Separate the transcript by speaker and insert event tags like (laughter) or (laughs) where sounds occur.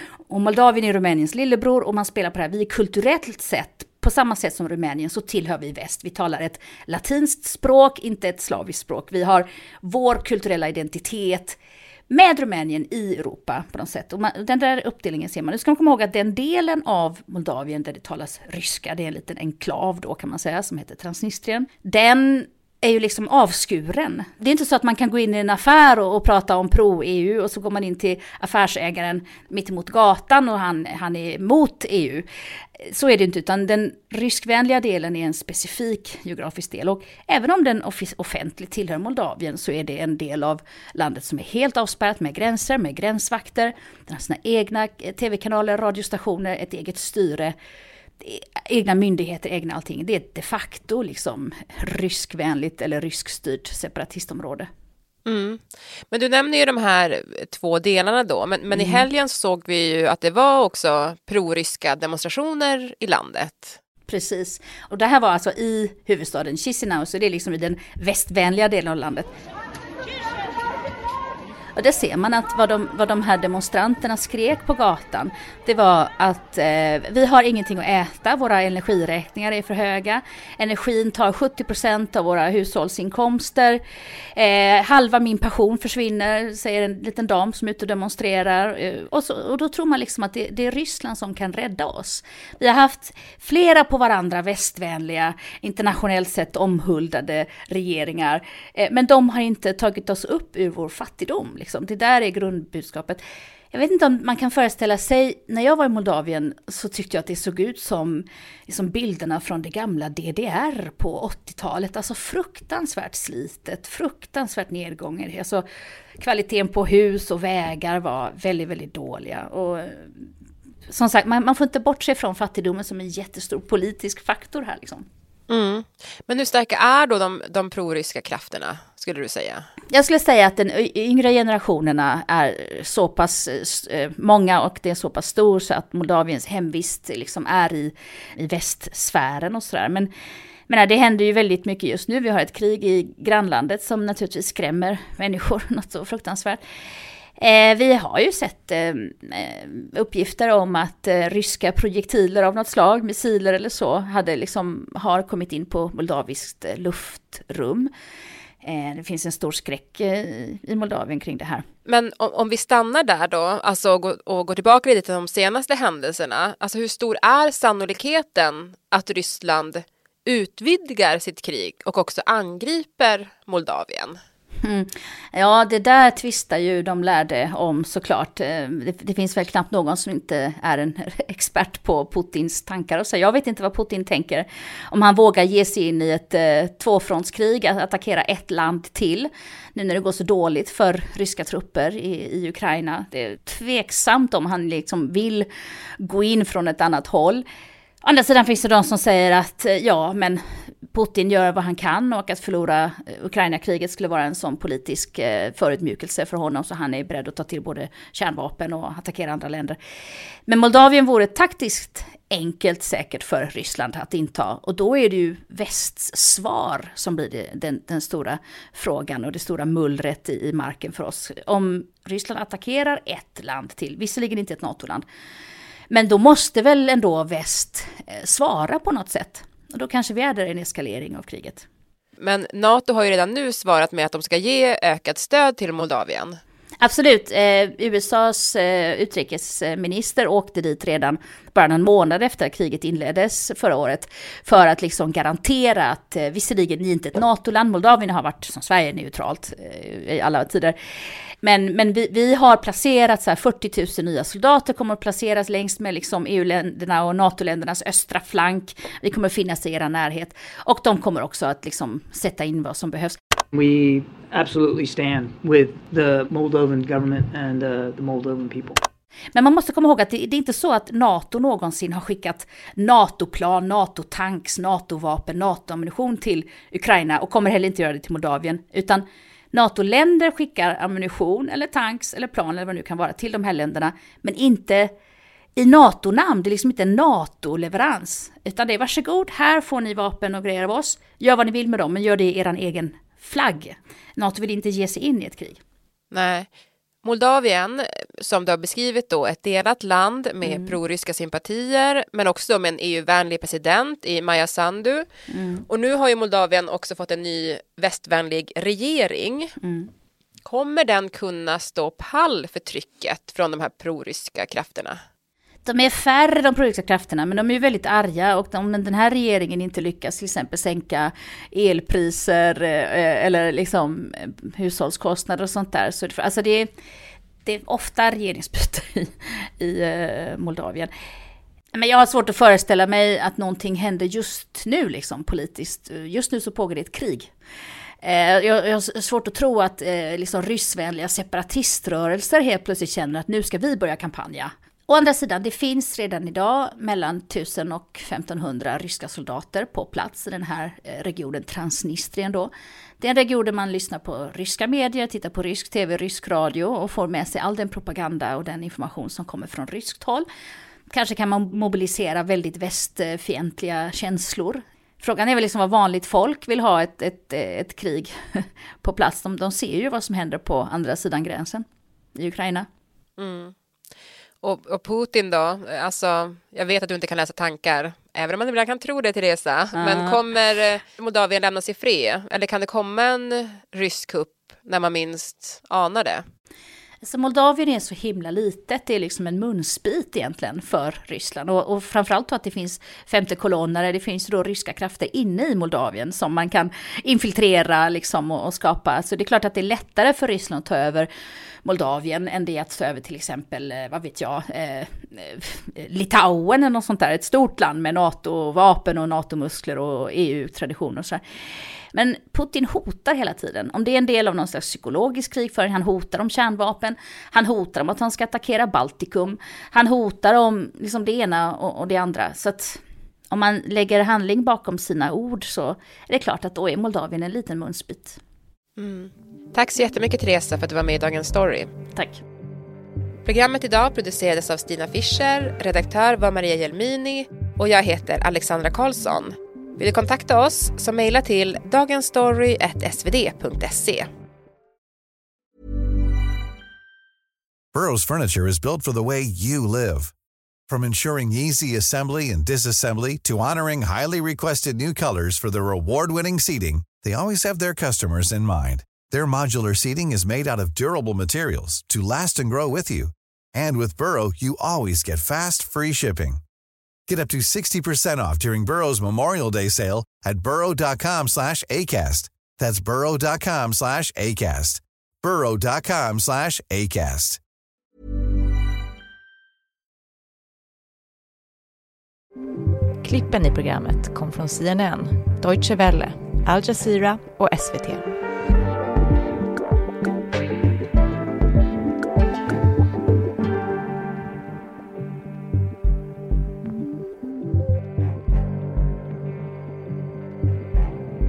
Speaker 1: Och Moldavien är Rumäniens lillebror och man spelar på det här, vi är kulturellt sett på samma sätt som Rumänien så tillhör vi väst. Vi talar ett latinskt språk, inte ett slaviskt språk. Vi har vår kulturella identitet med Rumänien i Europa på något sätt. Och man, den där uppdelningen ser man. Nu ska man komma ihåg att den delen av Moldavien där det talas ryska, det är en liten enklav då kan man säga, som heter Transnistrien. Den är ju liksom avskuren. Det är inte så att man kan gå in i en affär och, och prata om pro-EU och så går man in till affärsägaren mittemot gatan och han, han är mot EU. Så är det inte, utan den ryskvänliga delen är en specifik geografisk del. Och även om den offentligt tillhör Moldavien så är det en del av landet som är helt avspärrat med gränser, med gränsvakter, den har sina egna eh, tv-kanaler, radiostationer, ett eget styre egna myndigheter, egna allting. Det är de facto liksom ryskvänligt eller ryskstyrt separatistområde.
Speaker 2: Mm. Men du nämner ju de här två delarna då, men, men mm. i helgen såg vi ju att det var också proryska demonstrationer i landet.
Speaker 1: Precis, och det här var alltså i huvudstaden Chisinau, så det är liksom i den västvänliga delen av landet. Och där ser man att vad de, vad de här demonstranterna skrek på gatan, det var att eh, vi har ingenting att äta, våra energiräkningar är för höga, energin tar 70 procent av våra hushållsinkomster, eh, halva min passion försvinner, säger en liten dam som är ute och demonstrerar. Eh, och, så, och, då tror man liksom att det, det, är Ryssland som kan rädda oss. Vi har haft flera på varandra västvänliga, internationellt sett omhuldade regeringar, eh, men de har inte tagit oss upp ur vår fattigdom. Liksom. Det där är grundbudskapet. Jag vet inte om man kan föreställa sig, när jag var i Moldavien så tyckte jag att det såg ut som liksom bilderna från det gamla DDR på 80-talet. Alltså fruktansvärt slitet, fruktansvärt nedgången. Alltså, kvaliteten på hus och vägar var väldigt, väldigt dåliga. Och som sagt, man, man får inte bortse från fattigdomen som en jättestor politisk faktor här. Liksom.
Speaker 2: Mm. Men hur starka är då de, de proryska krafterna, skulle du säga?
Speaker 1: Jag skulle säga att den yngre generationerna är så pass eh, eh, många och det är så pass stor så att Moldaviens hemvist liksom är i, i västsfären och sådär. Men men det händer ju väldigt mycket just nu. Vi har ett krig i grannlandet som naturligtvis skrämmer människor (laughs) något så fruktansvärt. Eh, vi har ju sett eh, eh uppgifter om att eh, ryska projektiler av något slag, missiler eller så, hade liksom, har kommit in på moldaviskt eh, luftrum. Det finns en stor skräck i Moldavien kring det här.
Speaker 2: Men om, om vi stannar där då, alltså och, går, och går tillbaka lite till de senaste händelserna, alltså hur stor är sannolikheten att Ryssland utvidgar sitt krig och också angriper Moldavien?
Speaker 1: Mm. Ja, det där tvistar ju de lärde om såklart. Eh, det, det, finns väl knappt någon som inte är en (laughs) expert på Putins tankar och så. Jag vet inte vad Putin tänker. Om han vågar ge sig in i ett eh, tvåfrontskrig, att attackera ett land till. Nu när det går så dåligt för ryska trupper i, i Ukraina. Det är tveksamt om han liksom vill gå in från ett annat håll. Å andra sidan finns det de som säger att eh, ja, men Putin gör vad han kan och att förlora eh, Ukraina-kriget skulle vara en sån politisk eh, förutmjukelse för honom så han är beredd att ta till både kärnvapen och attackera andra länder. Men Moldavien vore taktiskt enkelt säkert för Ryssland att inta och då är det ju västs svar som blir det, den, den, stora frågan och det stora mullret i, i marken för oss. Om Ryssland attackerar ett land till, visserligen inte ett NATO-land, men då måste väl ändå väst eh, svara på något sätt. Och då kanske vi är där i en eskalering av kriget.
Speaker 2: Men NATO har ju redan nu svarat med att de ska ge ökat stöd till Moldavien.
Speaker 1: Absolut. Eh, USAs eh, utrikesminister åkte dit redan bara någon månad efter att kriget inleddes förra året. För att liksom garantera att, eh, visserligen ni är inte ett NATO-land, Moldavien har varit som Sverige neutralt eh, i alla tider. Men, men vi, vi har placerat så 40 000 nya soldater, kommer att placeras längs med liksom EU-länderna och NATO-ländernas östra flank. Vi kommer att finnas i era närhet. Och de kommer också att liksom sätta in vad som behövs.
Speaker 3: We absolutely stand with the Moldovan government and uh, the Moldovan people.
Speaker 1: Men man måste komma ihåg att det, det är inte så att NATO någonsin har skickat NATO-plan, NATO-tanks, NATO-vapen, NATO-ammunition till Ukraina och kommer heller inte göra det till Moldavien, utan NATO-länder skickar ammunition eller tanks eller plan eller vad det nu kan vara till de här länderna, men inte i NATO-namn. Det är liksom inte en NATO-leverans, utan det är varsågod, här får ni vapen och grejer av oss. Gör vad ni vill med dem, men gör det i er egen flagg. NATO vill inte ge sig in i ett krig.
Speaker 2: Nej. Moldavien, som du har beskrivit då, ett delat land med mm. proryska sympatier, men också med en EU-vänlig president i Maja Sandu. Mm. Och nu har ju Moldavien också fått en ny västvänlig regering. Mm. Kommer den kunna stå pall för trycket från de här proryska krafterna?
Speaker 1: De är färre de politiska krafterna, men de är ju väldigt arga och om den här regeringen inte lyckas till exempel sänka elpriser eh, eller liksom eh, hushållskostnader och sånt där. Så det, alltså det, är, det är ofta regeringsbyte i, i eh, Moldavien. Men jag har svårt att föreställa mig att någonting händer just nu liksom politiskt. Just nu så pågår det ett krig. Eh, jag, har svårt att tro att eh, liksom ryssvänliga separatiströrelser helt plötsligt känner att nu ska vi börja kampanja Å andra sidan, det finns redan idag mellan 1000 och 1500 ryska soldater på plats i den här eh, regionen Transnistrien då. Det är en region där man lyssnar på ryska medier, tittar på rysk tv, rysk radio och får med sig all den propaganda och den information som kommer från ryskt håll. Kanske kan man mobilisera väldigt västfientliga känslor. Frågan är väl liksom vad vanligt folk vill ha ett, ett, ett krig (laughs) på plats. De, de ser ju vad som händer på andra sidan gränsen i Ukraina. Mm.
Speaker 2: Och, och, Putin då, alltså jag vet att du inte kan läsa tankar, även om man ibland kan tro det Teresa, uh. men kommer eh, Moldavien lämnas i fred? Eller kan det komma en rysk kupp när man minst anar det?
Speaker 1: Så Moldavien är så himla litet, det är liksom en munsbit egentligen för Ryssland. Och, och framförallt att det finns femte kolonnare, det finns då ryska krafter inne i Moldavien som man kan infiltrera liksom och, och skapa. Så det är klart att det är lättare för Ryssland att ta över Moldavien än det att ta över till exempel, eh, vad vet jag, eh, eh, Litauen eller något sånt där. Ett stort land med NATO-vapen och NATO-muskler och EU-traditioner och så. Men Putin hotar hela tiden. Om det är en del av någon slags psykologisk krigföring, han hotar om kärnvapen, han hotar om att han ska attackera Baltikum, han hotar om liksom det ena och, och det andra. Så att om man lägger handling bakom sina ord så är det klart att då är Moldavien en liten munsbit.
Speaker 2: Mm. Tack så jättemycket Teresa för att du var med i Dagens Story.
Speaker 1: Tack.
Speaker 2: Programmet idag producerades av Stina Fischer, redaktör var Maria Jelmini och jag heter Alexandra Karlsson. Vill du kontakta oss så mejla till dagensstory.svd.se.
Speaker 4: Burrows furniture is built for the way you live. From ensuring easy assembly and disassembly to honoring highly requested new colors for their award-winning seating, they always have their customers in mind. Their modular seating is made out of durable materials to last and grow with you. And with Burrow, you always get fast, free shipping. Get up to 60% off during Burrow's Memorial Day sale at burrow.com slash ACAST. That's burrow.com slash ACAST. burrow.com slash ACAST.
Speaker 5: Klippen i programmet kom från CNN, Deutsche Welle, Al Jazeera och SVT.